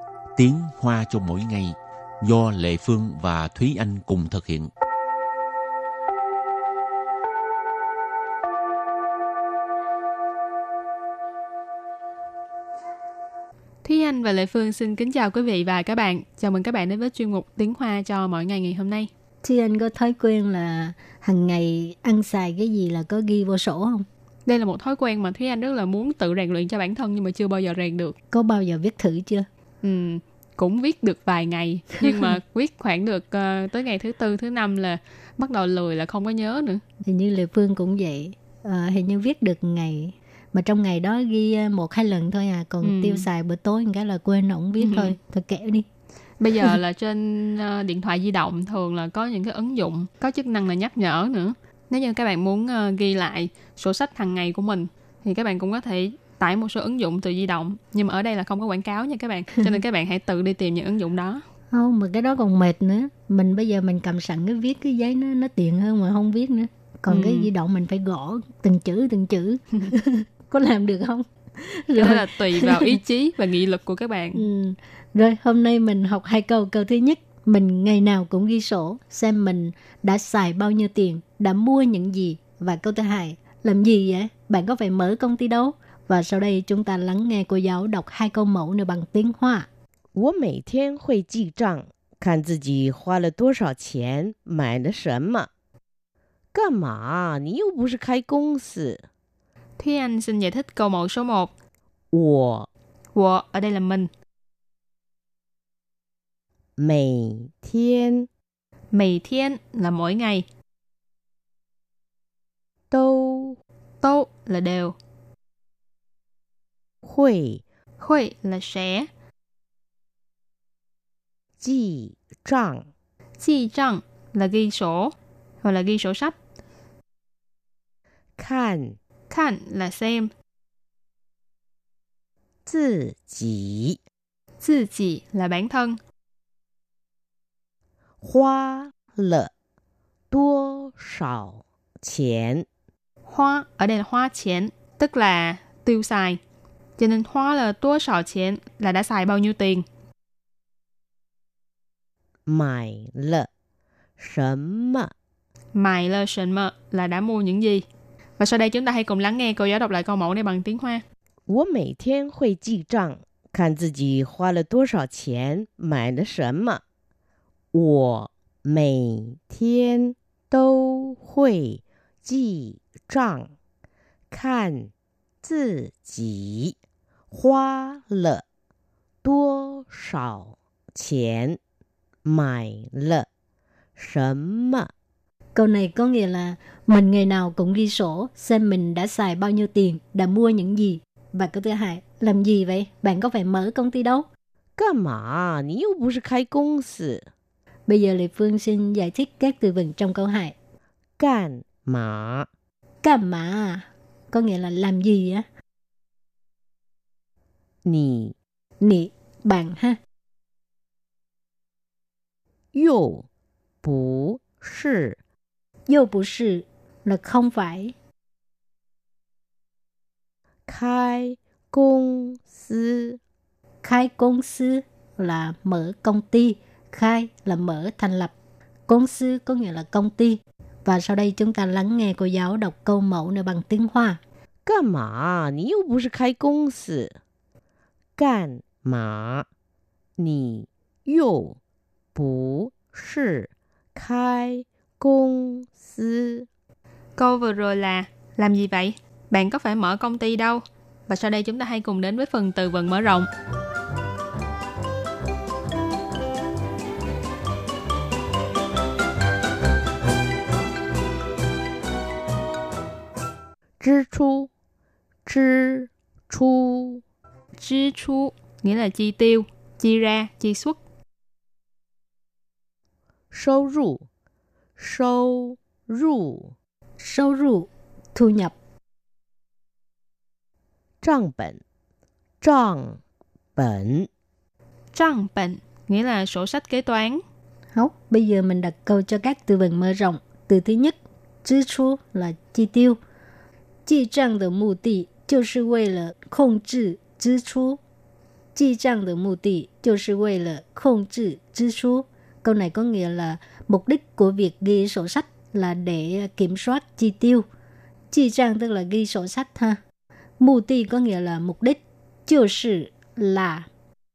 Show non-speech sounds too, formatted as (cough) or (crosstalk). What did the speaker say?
Tiếng Hoa cho mỗi ngày do Lệ Phương và Thúy Anh cùng thực hiện. Thúy Anh và Lệ Phương xin kính chào quý vị và các bạn. Chào mừng các bạn đến với chuyên mục Tiếng Hoa cho mỗi ngày ngày hôm nay. Thúy Anh có thói quen là hàng ngày ăn xài cái gì là có ghi vô sổ không? Đây là một thói quen mà Thúy Anh rất là muốn tự rèn luyện cho bản thân nhưng mà chưa bao giờ rèn được. Có bao giờ viết thử chưa? Ừ, cũng viết được vài ngày (laughs) nhưng mà viết khoảng được uh, tới ngày thứ tư thứ năm là bắt đầu lười là không có nhớ nữa. Hình như Lệ Phương cũng vậy. À, hình như viết được ngày mà trong ngày đó ghi ờ, một hai lần thôi à còn ừ. tiêu xài bữa tối cái là quên ổng viết ừ. thôi thôi kẹo đi bây giờ (laughs) là trên uh, điện thoại di động thường là có những cái ứng dụng có chức năng là nhắc nhở nữa nếu như các bạn muốn uh, ghi lại sổ sách hàng ngày của mình thì các bạn cũng có thể tải một số ứng dụng từ di động. Nhưng mà ở đây là không có quảng cáo nha các bạn cho nên các bạn hãy tự đi tìm những ứng dụng đó. Không mà cái đó còn mệt nữa. Mình bây giờ mình cầm sẵn cái viết cái giấy nó nó tiện hơn mà không viết nữa. Còn ừ. cái di động mình phải gõ từng chữ từng chữ. (laughs) Có làm được không? Rồi đó là tùy vào ý chí và nghị lực của các bạn. Ừ. rồi hôm nay mình học hai câu câu thứ nhất mình ngày nào cũng ghi sổ, xem mình đã xài bao nhiêu tiền, đã mua những gì. Và câu thứ hai, làm gì vậy? Bạn có phải mở công ty đâu? Và sau đây chúng ta lắng nghe cô giáo đọc hai câu mẫu nữa bằng tiếng Hoa. 我每天会记账，看自己花了多少钱，买了什么。干嘛？你又不是开公司。Thế anh xin giải thích câu mẫu số 1. 我我 ở đây là mình. 每天每天 là mỗi ngày. Tô tô là đều. Hội hội là sẽ. Chi trạng chi trạng là ghi sổ hoặc là ghi sổ sách. Khan khan là xem. Tự chỉ tự chỉ là bản thân. 花了多少钱？Hoa ở đây là hoa chén, tức là tiêu xài. Cho nên hoa là tua sào chén là đã xài bao nhiêu tiền. Mài lợ sớm mợ. Mài lợ sớm mợ là đã mua những gì. Và sau đây chúng ta hãy cùng lắng nghe cô giáo đọc lại câu mẫu này bằng tiếng Hoa. 我每天会记账，看自己花了多少钱，买了什么。我每天都会记账，看自己花了多少钱，买了什么。Câu này có nghĩa là mình ngày nào cũng ghi sổ xem mình đã xài bao nhiêu tiền, đã mua những gì. Và câu thứ hai, làm gì vậy? Bạn có phải mở công ty đâu? Cơ mà, 你又不是开公司。Bây giờ Lê Phương xin giải thích các từ vựng trong câu hỏi. Cản mà. Cản mà. Có nghĩa là làm gì á? Nì. Nì. Bạn ha. Yêu bù sư. Yêu bù sư là không phải. Khai công sư. Khai công sư là mở công ty khai là mở thành lập. Công sư có nghĩa là công ty. Và sau đây chúng ta lắng nghe cô giáo đọc câu mẫu này bằng tiếng Hoa. Càn mà, nì yô bù shì khai công sư. Càn mà, nì yô bù shì khai công sư. Câu vừa rồi là làm gì vậy? Bạn có phải mở công ty đâu? Và sau đây chúng ta hãy cùng đến với phần từ vựng mở rộng. 支出支出支出 nghĩa là chi tiêu, chi ra, chi xuất. Sâu thu nhập. Trang nghĩa là sổ sách kế toán. Không, bây giờ mình đặt câu cho các từ vựng mở rộng. Từ thứ nhất, chi chu là chi tiêu. 记账的目的就是为了控制支出。Chi này có nghĩa là mục đích của việc ghi sổ sách là để kiểm soát chi tiêu. Chi trang tức là ghi sổ sách ha. Mục đích có nghĩa là mục đích. Chiêu sự là.